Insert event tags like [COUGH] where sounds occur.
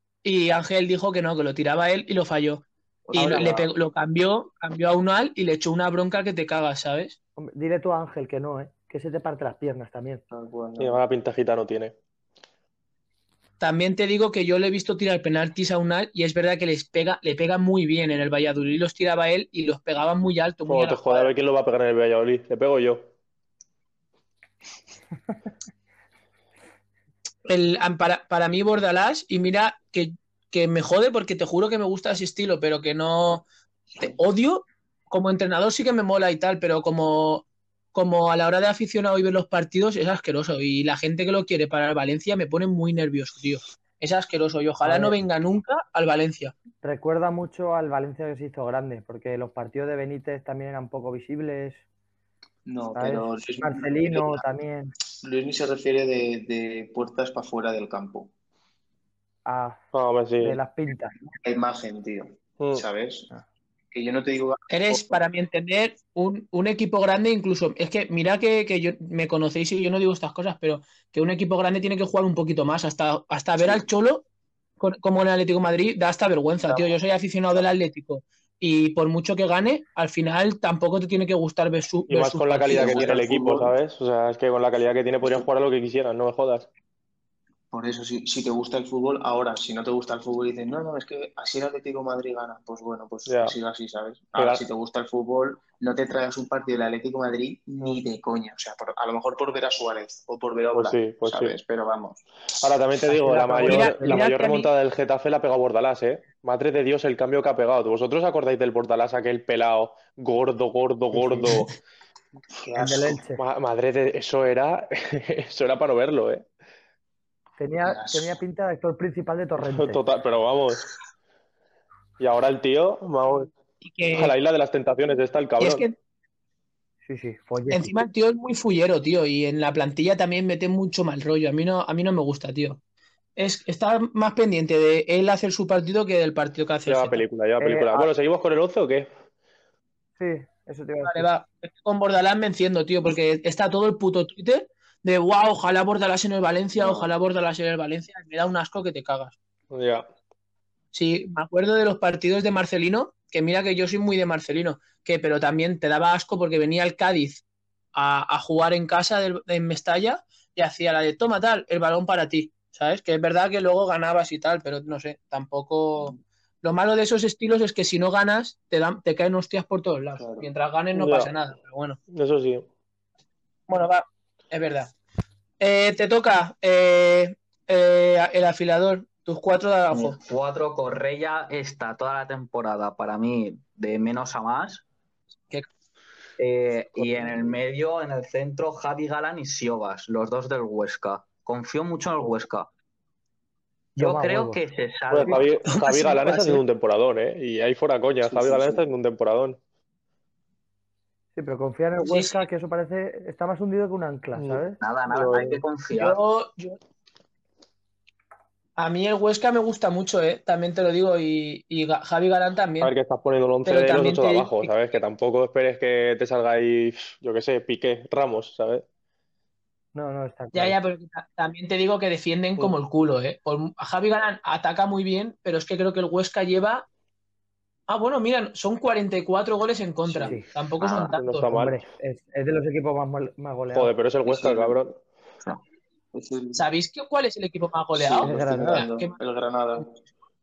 y Ángel dijo que no, que lo tiraba él y lo falló. Y Ahora le va. pegó- lo cambió, cambió a Unal y le echó una bronca que te cagas, ¿sabes? Hombre, dile tú a Ángel que no, ¿eh? que se te parte las piernas también. Tal cual, Sí, ¿no? mala pintajita no tiene. Pues También te digo que yo le he visto tirar penaltis a Unal y es verdad que les pega, le pega muy bien en el Valladolid. Los tiraba él y los pegaba muy alto, muy Como a te la jodas, a cuadra. ver quién lo va a pegar en el Valladolid. Le pego yo. El- am- para, para mí Bordalás y mira que, que me jode porque te juro que me gusta ese estilo, pero que no te odio. Como entrenador sí que me mola y tal, pero como, como a la hora de aficionado y ver los partidos es asqueroso y la gente que lo quiere para el Valencia me pone muy nervioso, tío. Es asqueroso y A ojalá no ver. venga nunca al Valencia. Recuerda mucho al Valencia que se hizo grande, porque los partidos de Benítez también eran poco visibles. No, ¿sabes? pero Luis, Marcelino también. Luis ni se refiere de, de puertas para fuera del campo. Ah, Ah, hombre, sí. de las pintas. La imagen, tío. Mm. ¿Sabes? Ah. Que yo no te digo. Eres, para mi entender, un, un equipo grande, incluso. Es que mira que, que yo me conocéis y yo no digo estas cosas, pero que un equipo grande tiene que jugar un poquito más. Hasta, hasta ver Sí. al Cholo con- como en Atlético de Madrid da hasta vergüenza, tío. Yo soy aficionado del Atlético y por mucho que gane, al final tampoco te tiene que gustar ver su. Y ver más sus con la calidad que partidos. tiene el Jugar al equipo, fútbol. ¿sabes? O sea, es que con la calidad que tiene podrían jugar a lo que quisieran, no me jodas. Por eso, si, si te gusta el fútbol, ahora, si no te gusta el fútbol, dices, no, no, es que así el Atlético de Madrid gana. Pues bueno, pues Ya. que siga así, ¿sabes? Ahora, Pero- si te gusta el fútbol, no te traigas un partido del Atlético de Madrid ni de coña. O sea, por- a lo mejor por ver a Suárez o por ver a Pues Oblak, sí, pues sí. ¿sabes? Pero vamos, Ahora también te digo, la la acabo. mayor, Mira- la mira mayor que a mí- remontada del Getafe la ha pegado Bordalás, ¿eh? Madre de Dios, el cambio que ha pegado. ¿Vosotros acordáis del Bordalás, aquel pelado, gordo, gordo, Sí, sí. gordo? qué El del asco. Elche. Ma- madre de... Eso era... [LAUGHS] Eso era para no verlo, ¿eh? Tenía, Asco. tenía pinta de actor principal de Torrente. Total, pero vamos. Y ahora el tío, vamos, Y que- a la isla de las tentaciones está el Eh, y cabrón. es que Sí, sí, follé. encima el tío es muy fullero, tío. Y en la plantilla también mete mucho mal rollo. A mí no, a mí no me gusta, tío. Es, está más pendiente de él hacer su partido que del partido que hace el Lleva Getafe. película, lleva Eh, película. ah. Bueno, ¿seguimos con el 11 o qué? Sí, eso te iba a Vale, decir. va. Es que Con Bordalás me enciendo, tío, porque está todo el puto Twitter de wow, ojalá Bordalás en el Valencia, No. ojalá Bordalás en el Valencia. Me da un asco que te cagas. Ya. Sí, me acuerdo de los partidos de Marcelino, que mira que yo soy muy de Marcelino, que pero también te daba asco porque venía el Cádiz a, a jugar en casa del, en Mestalla y hacía la de toma tal, el balón para ti, ¿sabes? Que es verdad que luego ganabas y tal, pero no sé, tampoco... Lo malo de esos estilos es que si no ganas, te dan, te caen hostias por todos lados. Claro. Mientras ganes no Ya. pasa nada, pero bueno. Eso sí. Bueno, va, es verdad. Eh, te toca eh, eh, el afilador, tus cuatro de abajo. Cuatro Correia está toda la temporada para mí de menos a más. Qué- Eh, y en el medio, en el centro, Javi Galán y Siobas, los dos del Huesca. Confío mucho en el Huesca. Yo Toma creo huevo. que se salve. Bueno, Javi, Javi Sí, Galán pasa. está haciendo un temporadón, ¿eh? Y ahí fuera coña, Sí, Javi sí, Galán sí. está haciendo un temporadón. Sí, pero confía en el Sí, Huesca, sí. que eso parece. Está más hundido que un ancla, Mm. ¿sabes? Nada, nada, Pero- hay que confiar. Yo, yo- A mí el Huesca me gusta mucho, ¿eh? También te lo digo, y, y Ga- Javi Galán A ver también. que estás poniendo el 11 Pero de los también 8 de te digo abajo, que- ¿sabes? Que tampoco esperes que te salga ahí, yo qué sé, Piqué, Ramos, ¿sabes? No, no, está Ya, claro. ya, pero ta- también te digo que defienden Mm. como el culo, ¿eh? Por- Javi Galán ataca muy bien, pero es que creo que el Huesca lleva... Ah, bueno, miran, son 44 goles en contra. Sí. Tampoco son Nada. No tantos. está mal. Hombre, es, es de los equipos más, mol- más goleados. Joder, pero es el Huesca, Sí. cabrón. Es el, ¿Sabéis qué, cuál es el equipo más sí, goleado? pues, El lo estoy Granada. mirando, ¿Qué- el Granada.